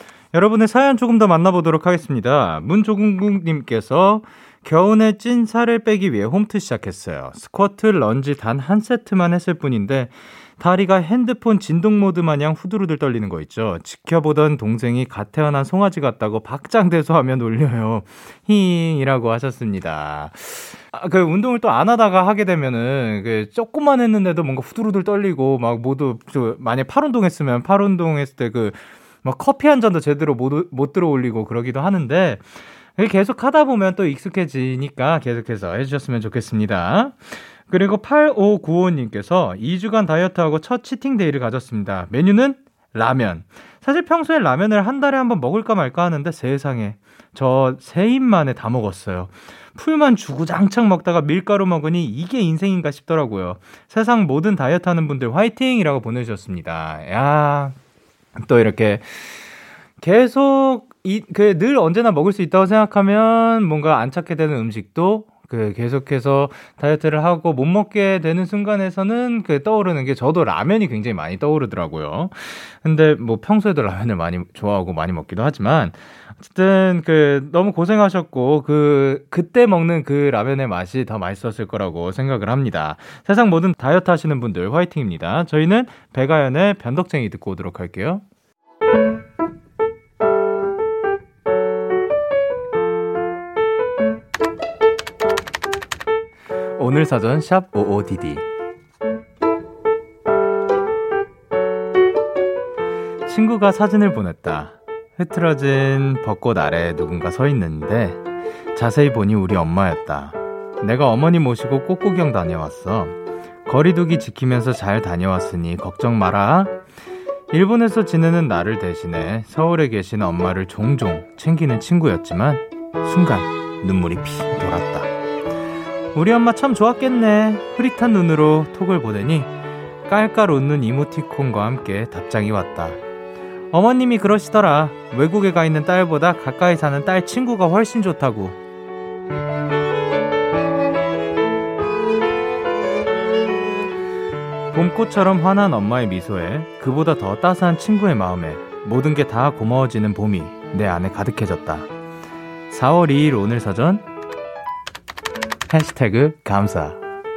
여러분의 사연 조금 더 만나보도록 하겠습니다. 문조궁국님께서 겨운에 찐 살을 빼기 위해 홈트 시작했어요. 스쿼트, 런지 단 한 세트만 했을 뿐인데 다리가 핸드폰 진동 모드 마냥 후두루들 떨리는 거 있죠. 지켜보던 동생이 갓 태어난 송아지 같다고 박장대소하며 놀려요. 힝이라고 하셨습니다. 아, 그 운동을 또 안 하다가 하게 되면은 그 조금만 했는데도 뭔가 후두루들 떨리고 막 모두 저 만약 팔 운동했으면 팔 운동했을 때 그 막 커피 한 잔도 제대로 못, 오- 못 들어 올리고 그러기도 하는데 계속 하다 보면 또 익숙해지니까 계속해서 해주셨으면 좋겠습니다. 그리고 8595님께서 2주간 다이어트하고 첫 치팅데이를 가졌습니다. 메뉴는 라면. 사실 평소에 라면을 한 달에 한 번 먹을까 말까 하는데 세상에. 저 세 입만에 다 먹었어요. 풀만 주구장창 먹다가 밀가루 먹으니 이게 인생인가 싶더라고요. 세상 모든 다이어트 하는 분들 화이팅이라고 보내주셨습니다. 야, 또 이렇게 계속 이 그 늘 언제나 먹을 수 있다고 생각하면 뭔가 안 찾게 되는 음식도 그 계속해서 다이어트를 하고 못 먹게 되는 순간에서는 그 떠오르는 게 저도 라면이 굉장히 많이 떠오르더라고요. 근데 뭐 평소에도 라면을 많이 좋아하고 많이 먹기도 하지만 어쨌든 그 너무 고생하셨고 그 그때 먹는 그 라면의 맛이 더 맛있었을 거라고 생각을 합니다. 세상 모든 다이어트 하시는 분들 화이팅입니다. 저희는 배가연의 변덕쟁이 듣고 오도록 할게요. 오늘 사전 샵 OODD 친구가 사진을 보냈다. 흐트러진 벚꽃 아래 누군가 서 있는데 자세히 보니 우리 엄마였다. 내가 어머니 모시고 꽃구경 다녀왔어. 거리두기 지키면서 잘 다녀왔으니 걱정 마라. 일본에서 지내는 나를 대신해 서울에 계신 엄마를 종종 챙기는 친구였지만 순간 눈물이 피 돌았다. 우리 엄마 참 좋았겠네. 흐릿한 눈으로 톡을 보내니 깔깔 웃는 이모티콘과 함께 답장이 왔다. 어머님이 그러시더라. 외국에 가 있는 딸보다 가까이 사는 딸 친구가 훨씬 좋다고. 봄꽃처럼 환한 엄마의 미소에 그보다 더 따스한 친구의 마음에 모든 게 다 고마워지는 봄이 내 안에 가득해졌다. 4월 2일 오늘 사전 해시태그 감사